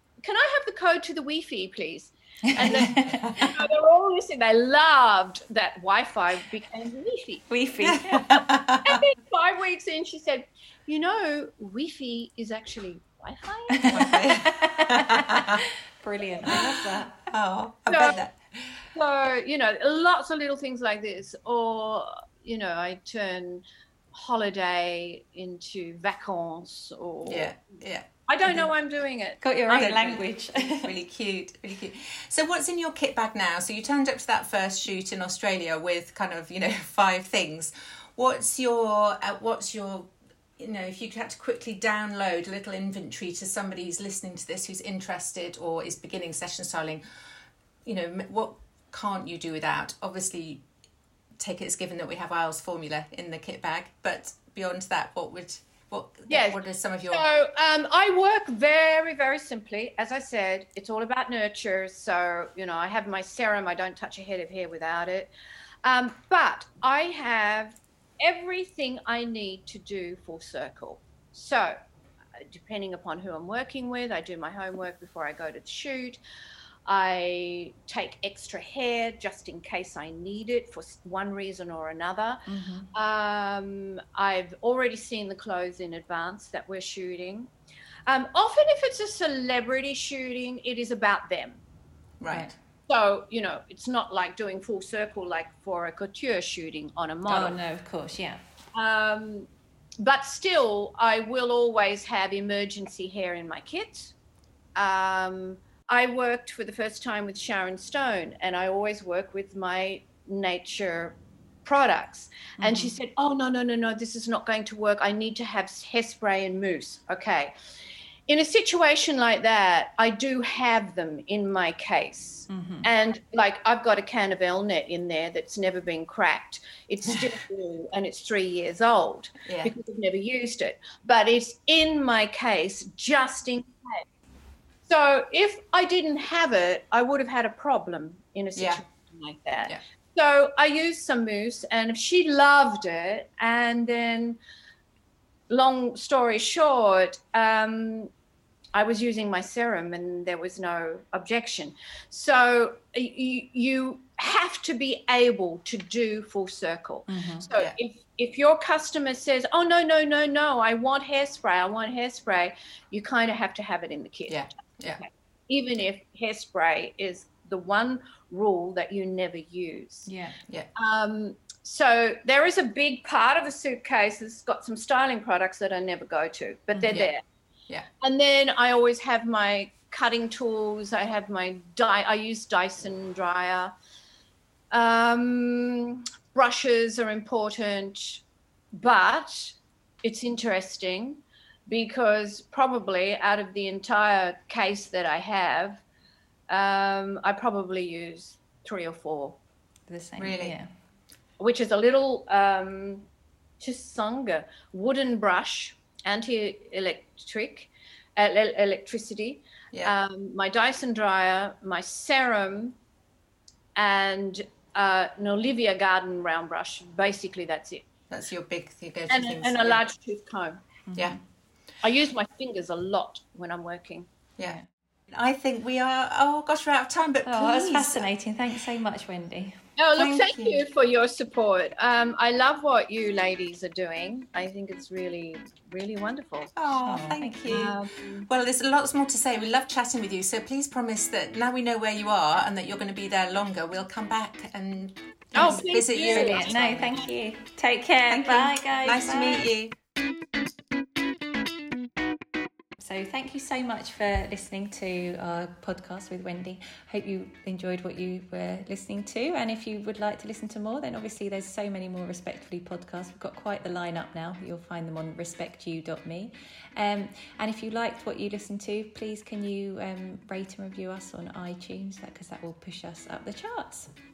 can I have the code to the Wi-Fi, please?" And then you know, they're all listening. They loved that Wi-Fi became Wi-Fi. Wi-Fi. And then five weeks in, she said, "You know, Wi-Fi is actually Wi-Fi." Brilliant. I love that. oh, I So- bet that. So you know, lots of little things like this, or you know, I turn holiday into vacances, or Yeah, yeah. I don't know why I'm doing it. Got your own language. really cute, really cute. So, what's in your kit bag now? So, you turned up to that first shoot in Australia with kind of, you know, five things. What's your, uh, what's your, you know, if you had to quickly download a little inventory to somebody who's listening to this who's interested or is beginning session styling, you know, what can't you do without? Obviously, take it as given that we have Iles formula in the kit bag, but beyond that, what would, what, Yes. what are some of your, So um, I work very, very simply. As I said, it's all about nurture. So, you know, I have my serum. I don't touch a head of hair without it. Um, but I have everything I need to do full circle. So, depending upon who I'm working with, I do my homework before I go to the shoot. I take extra hair just in case I need it for one reason or another. Um, I've already seen the clothes in advance that we're shooting. Um, often, if it's a celebrity shooting, it is about them. right? So, you know, it's not like doing full circle like for a couture shooting on a model. Oh no, of course, yeah. Um, but still, I will always have emergency hair in my kit. Um, I worked for the first time with Sharon Stone, and I always work with my nature products. And she mm-hmm. said, Oh, no, no, no, no, this is not going to work. I need to have hairspray and mousse. Okay. In a situation like that, I do have them in my case. Mm-hmm. And like I've got a can of Elnett in there that's never been cracked. It's still blue and it's three years old Yeah. because I've never used it. But it's in my case just in case. So if I didn't have it, I would have had a problem in a Yeah. situation like that. Yeah. So I used some mousse, and she loved it, and then, long story short, um, I was using my serum, and there was no objection. So you, you have to be able to do full circle. So Yeah. if if your customer says, "Oh no no no no, I want hairspray, I want hairspray," you kind of have to have it in the kit Yeah. Yeah. even if hairspray is the one rule that you never use. Yeah. Um, so there is a big part of the suitcase that's got some styling products that I never go to, but they're Yeah. there. Yeah. And then I always have my cutting tools. I have my di- I use Dyson dryer. Um, brushes are important, but it's interesting. Because probably out of the entire case that I have, um, I probably use three or four. The same. Really? Yeah. which is a little um, Chisanga wooden brush, anti-electric, uh, electricity. Yeah. Um, my Dyson dryer, my serum, and uh, an Olivia Garden round brush. Basically, that's it. That's your big your go-to And, things. and a yeah. large tooth comb. Yeah. I use my fingers a lot when I'm working. Yeah. I think we are. Oh gosh, we're out of time. But Oh, that was please, fascinating. Thanks so much, Wendy. Oh, look, Thank thank, you. you. for your support. Um, I love what you ladies are doing. I think it's really, really wonderful. Oh, Oh, thank, thank you. Um, Well, there's lots more to say. We love chatting with you. So please promise that now we know where you are and that you're going to be there longer, we'll come back and Oh, vis- please visit do. you. Brilliant. No, thank you. Take care. Thank you. Bye, guys. Nice to meet you. So, thank you so much for listening to our podcast with Wendy. Hope you enjoyed what you were listening to. And if you would like to listen to more, then obviously there's so many more Respectfully podcasts. We've got quite the lineup now. You'll find them on respectyou.me. Um, and if you liked what you listened to, please can you um, rate and review us on iTunes because that will push us up the charts.